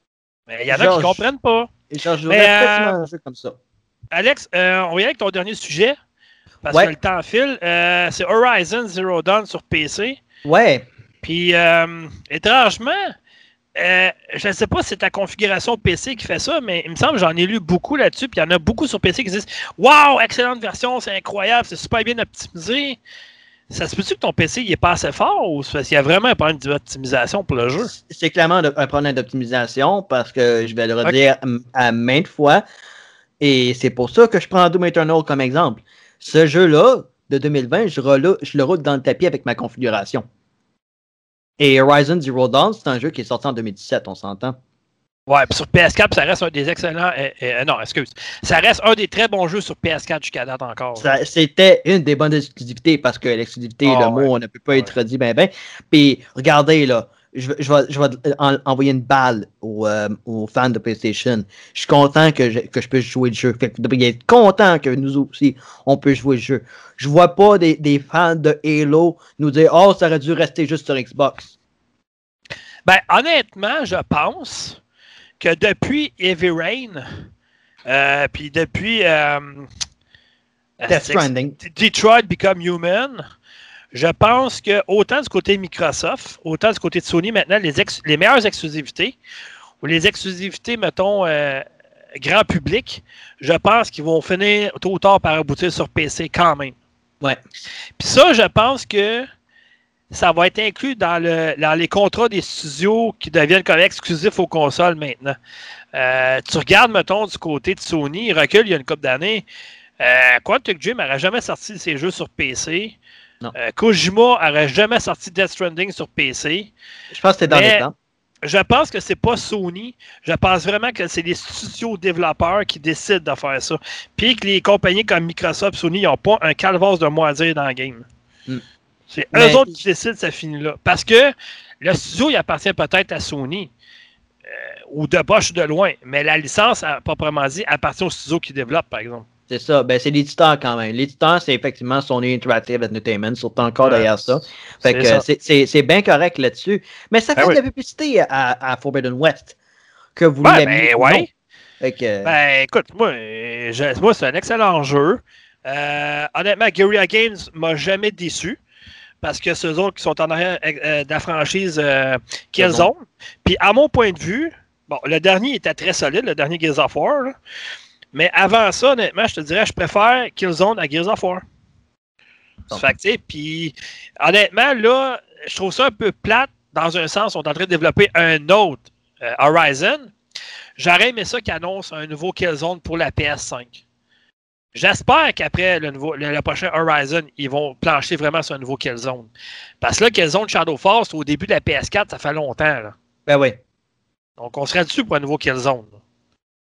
Mais il y en a qui ne comprennent pas. Et je jouerais Mais, euh, facilement un jeu comme ça. Alex, euh, on va y aller avec ton dernier sujet. Parce Ouais. que le temps file. Euh, c'est Horizon Zero Dawn sur PC. Ouais. Puis, euh, étrangement, euh, je ne sais pas si c'est ta configuration PC qui fait ça, mais il me semble que j'en ai lu beaucoup là-dessus. Puis il y en a beaucoup sur PC qui disent Waouh, excellente version, c'est incroyable, c'est super bien optimisé. ça se peut-tu que ton PC il est pas assez fort ou parce qu'il y a vraiment un problème d'optimisation pour le jeu? C'est clairement un problème d'optimisation parce que je vais le redire à maintes fois. Et c'est pour ça que je prends Doom Eternal comme exemple. Ce jeu-là, de 2020, je, je le roule dans le tapis avec ma configuration. Et Horizon Zero Dawn, c'est un jeu qui est sorti en 2017, on s'entend. Ouais, puis sur PS4, ça reste un des excellents. euh, euh, non, excuse. Ça reste un des très bons jeux sur PS4 jusqu'à date encore. Ça- C'était une des bonnes exclusivités parce que l'exclusivité, Ah, le ouais. mot, on ne peut pas être dit ben ben. Puis regardez là, je, vais- je vais, je vais en- envoyer une balle aux, euh, aux fans de PlayStation. Je suis content que je, que je puisse jouer le jeu. Fait que vous devriez être content que nous aussi, on peut jouer le jeu. Je vois pas des, des fans de Halo nous dire Oh, ça aurait dû rester juste sur Xbox. Ben, honnêtement, je pense que depuis Heavy Rain, euh, puis depuis euh, Death Stranding. Detroit Become Human, je pense que autant du côté Microsoft, autant du côté de Sony, maintenant, les, ex- les meilleures exclusivités, ou les exclusivités, mettons, euh, grand public, je pense qu'ils vont finir tôt ou tard par aboutir sur PC quand même. Ouais. Puis ça, je pense que ça va être inclus dans, le, dans les contrats des studios qui deviennent comme exclusifs aux consoles maintenant. Euh, tu regardes, mettons, du côté de Sony, il recule il y a une couple d'années. Euh, Quantic Dream n'aurait jamais sorti ses jeux sur PC. Euh, Kojima n'aurait jamais sorti Death Stranding sur PC. Je pense que c'est dans les temps. Je pense que c'est pas Sony. Je pense vraiment que c'est les studios développeurs qui décident de faire ça. Puis que les compagnies comme Microsoft, Sony, n'ont pas un calvaire de mot à dire dans le game. Hmm. C'est Mais- eux autres qui décident, ça finit là. Parce que le studio, il appartient peut-être à Sony. euh, ou de proche ou de loin. Mais la licence, à proprement dit, appartient au studio qui développe, par exemple. C'est ça. Ben, c'est l'éditeur quand même. L'éditeur, c'est effectivement Sony Interactive Entertainment, surtout encore Ouais, derrière ça. c'est Fait que euh, c'est- c'est c'est bien correct là-dessus. Mais ça fait Ben de oui. la publicité à, à Forbidden West. Que vous Ouais, ben ou ouais. non. Fait que, Ben, écoute, moi, euh, je- moi c'est un excellent jeu. Euh, honnêtement, Guerrilla Games m'a jamais déçu. Parce que c'est eux autres qui sont en arrière euh, de la franchise euh, Killzone. Puis, à mon point de vue, bon, le dernier était très solide, le dernier Gears of War. là. Mais avant ça, honnêtement, je te dirais, je préfère Killzone à Gears of War. Fait que, tu sais, puis, honnêtement, là, je trouve ça un peu plate dans un sens. On est en train de développer un autre euh, Horizon. J'aurais aimé ça qu'ils annoncent un nouveau Killzone pour la PS5. J'espère qu'après le, nouveau, le, le prochain Horizon, ils vont plancher vraiment sur un nouveau Killzone. Parce que là, Killzone Shadowfall, c'est au début de la PS4, ça fait longtemps. Là. ben oui. Donc, on serait dessus pour un nouveau Killzone. là.